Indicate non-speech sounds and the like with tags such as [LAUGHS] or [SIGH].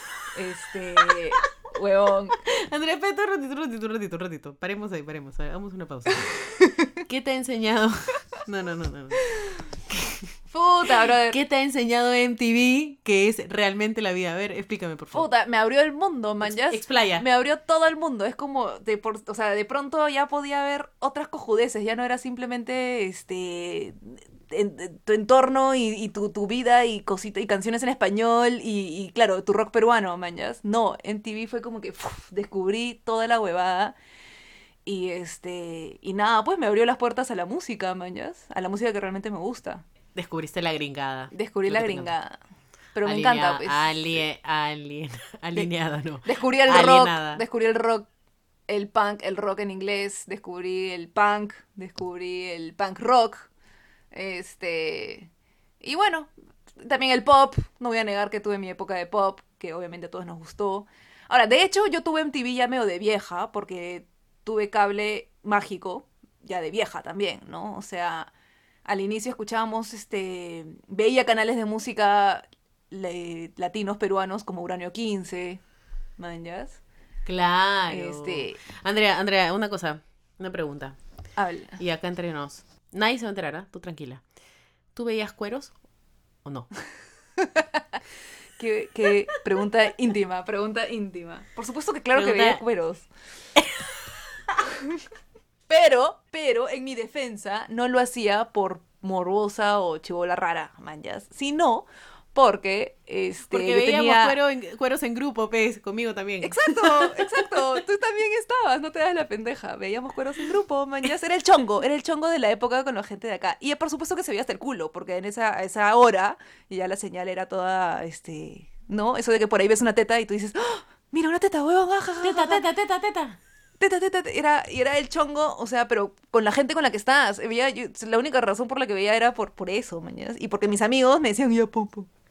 Este, huevón. [LAUGHS] Andrea, espérate un ratito, un ratito, un ratito, un ratito. Paremos ahí, paremos. Hagamos una pausa. ¿Qué te ha enseñado? [LAUGHS] No, no, no, no. no. Puta, brother. ¿Qué te ha enseñado MTV que es realmente la vida? A ver, explícame, por favor. Puta, me abrió el mundo, mañas. Explaya. Me abrió todo el mundo. Es como, de por- o sea, de pronto ya podía ver otras cojudeces. Ya no era simplemente este en- en tu entorno y, y tu, tu vida y cositas y canciones en español y, y, claro, tu rock peruano, mañas. No, en TV fue como que ¡fuf! descubrí toda la huevada. Y este y nada, pues me abrió las puertas a la música, mañas, a la música que realmente me gusta. Descubriste la gringada. Descubrí Lo la que tengamos. gringada. Pero me Alinea- encanta, pues. alie- [LAUGHS] alien- alineada, no. Descubrí el Alienada. rock, descubrí el rock, el punk, el rock en inglés, descubrí el punk, descubrí el punk rock, este, y bueno, también el pop, no voy a negar que tuve mi época de pop, que obviamente a todos nos gustó. Ahora, de hecho, yo tuve MTV ya medio de vieja, porque tuve cable mágico, ya de vieja también, ¿no? O sea, al inicio escuchábamos, este, veía canales de música le- latinos peruanos como Uranio 15, manjas. Claro. Este, Andrea, Andrea, una cosa, una pregunta. habla. Y acá entre nos. Nadie se va a enterar, ¿ah? tú tranquila. ¿Tú veías cueros [LAUGHS] o no? Qué, qué pregunta íntima, pregunta íntima. Por supuesto que claro Pregunta- que veía [LAUGHS] cueros. pero, pero, en mi defensa, no lo hacía por morbosa o chivola rara, manjas, sino porque, este, Porque yo veíamos tenía- cuero en- cueros en grupo, pez, conmigo también. Exacto, exacto. Tú también estabas, no te das la pendeja. Veíamos cueros en grupo, mañas. Era el chongo, era el chongo de la época con la gente de acá. Y por supuesto que se veía hasta el culo, porque en esa, a esa hora ya la señal era toda, este, ¿no? Eso de que por ahí ves una teta y tú dices, ¡Ah! mira una teta, huevón, ah, ja, ja, ja, Teta, ja". teta, teta, teta. Teta, teta, teta. Era, y era el chongo, o sea, pero con la gente con la que estás. Veía- yo- la única razón por la que veía era por, por eso, mañas. Y porque mis amigos me decían, ya, pum, pum.